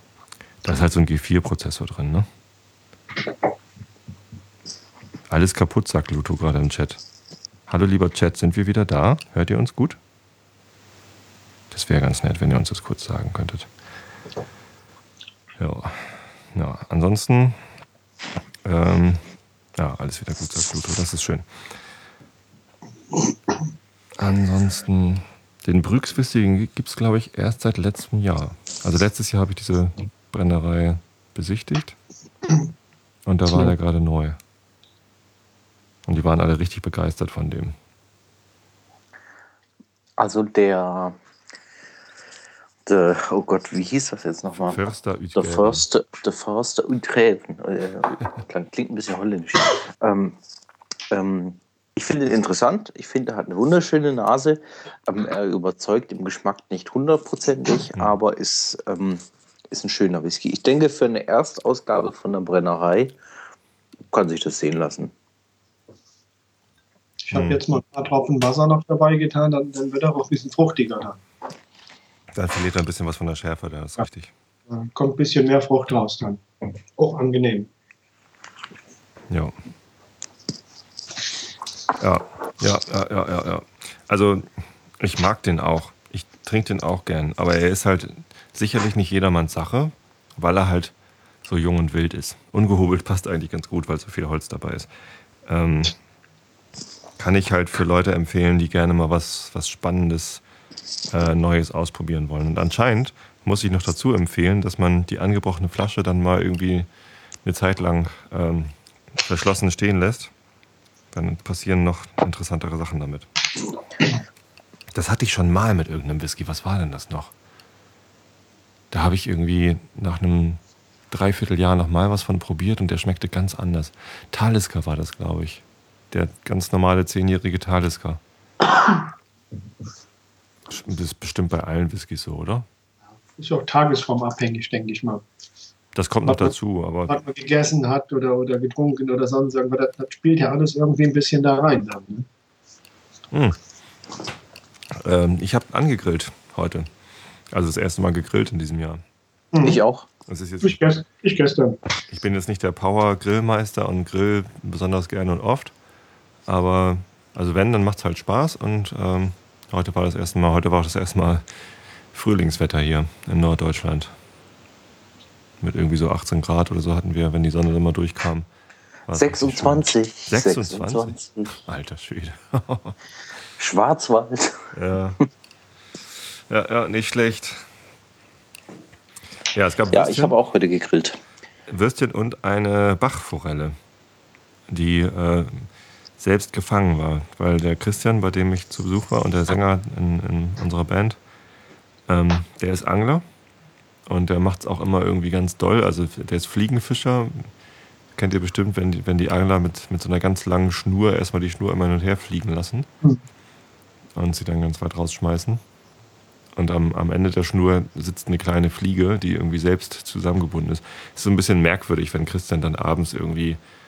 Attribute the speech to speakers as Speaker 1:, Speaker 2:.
Speaker 1: Da ist halt so ein G4-Prozessor drin, ne? Alles kaputt, sagt Luto gerade im Chat. Hallo lieber Chat, sind wir wieder da? Hört ihr uns gut? Das wäre ganz nett, wenn ihr uns das kurz sagen könntet. Ja, ja ansonsten ähm, ja, alles wieder gut, sagt Pluto. Das ist schön. Ansonsten, den Brückswistigen gibt es, glaube ich, erst seit letztem Jahr. Also letztes Jahr habe ich diese Brennerei besichtigt. Und da war der gerade neu. Und die waren alle richtig begeistert von dem.
Speaker 2: Also der the, oh Gott, wie hieß das jetzt nochmal?
Speaker 1: Förster
Speaker 2: The Förster, the Förster Utreven. Äh, klingt ein bisschen holländisch. Ähm, ähm, ich finde ihn interessant. Ich finde, er hat eine wunderschöne Nase. Ähm, er überzeugt im Geschmack nicht hundertprozentig, mhm. aber ist, ähm, ist ein schöner Whisky. Ich denke, für eine Erstausgabe von der Brennerei kann sich das sehen lassen.
Speaker 3: Ich habe mhm. jetzt mal ein paar Tropfen Wasser noch dabei getan, dann, dann wird er auch ein bisschen fruchtiger dann.
Speaker 1: Dann verliert er ein bisschen was von der Schärfe, das ist ja. richtig.
Speaker 3: kommt ein bisschen mehr Frucht raus dann. Auch angenehm.
Speaker 1: Ja. Ja, ja, ja, ja, ja, ja. Also, ich mag den auch. Ich trinke den auch gern. Aber er ist halt sicherlich nicht jedermanns Sache, weil er halt so jung und wild ist. Ungehobelt passt eigentlich ganz gut, weil so viel Holz dabei ist. Ähm, kann ich halt für Leute empfehlen, die gerne mal was, was Spannendes, äh, Neues ausprobieren wollen. Und anscheinend muss ich noch dazu empfehlen, dass man die angebrochene Flasche dann mal irgendwie eine Zeit lang ähm, verschlossen stehen lässt. Dann passieren noch interessantere Sachen damit. Das hatte ich schon mal mit irgendeinem Whisky. Was war denn das noch? Da habe ich irgendwie nach einem Dreivierteljahr noch mal was von probiert und der schmeckte ganz anders. Talisker war das, glaube ich. Der ganz normale zehnjährige Talisker. Das ist bestimmt bei allen Whiskys so, oder?
Speaker 3: Ist auch tagesformabhängig, denke ich mal.
Speaker 1: Das kommt noch dazu, aber.
Speaker 3: Was man gegessen hat oder, oder getrunken oder sonst irgendwas, das, das spielt ja alles irgendwie ein bisschen da rein. Dann,
Speaker 1: ne? hm. ähm, ich habe angegrillt heute. Also das erste Mal gegrillt in diesem Jahr.
Speaker 2: Mhm. Ich auch.
Speaker 3: ich, gest, ich gestern.
Speaker 1: Ich bin jetzt nicht der Power-Grillmeister und grill besonders gerne und oft. Aber also wenn, dann macht es halt Spaß. Und ähm, heute war das erste Mal, heute war das erste Mal Frühlingswetter hier in Norddeutschland. Mit irgendwie so 18 Grad oder so hatten wir, wenn die Sonne immer durchkam.
Speaker 2: 26.
Speaker 1: 26. 26. Alter Schwede.
Speaker 2: Schwarzwald.
Speaker 1: Ja. ja. Ja, nicht schlecht.
Speaker 2: Ja, es gab ja ich habe auch heute gegrillt.
Speaker 1: Würstchen und eine Bachforelle, die äh, selbst gefangen war. Weil der Christian, bei dem ich zu Besuch war, und der Sänger in, in unserer Band, ähm, der ist Angler und der macht es auch immer irgendwie ganz doll. Also der ist Fliegenfischer. Kennt ihr bestimmt, wenn die, wenn die Angler mit, mit so einer ganz langen Schnur erstmal die Schnur immer hin und her fliegen lassen hm. und sie dann ganz weit rausschmeißen. Und am, am Ende der Schnur sitzt eine kleine Fliege, die irgendwie selbst zusammengebunden ist. Ist so ein bisschen merkwürdig, wenn Christian dann abends irgendwie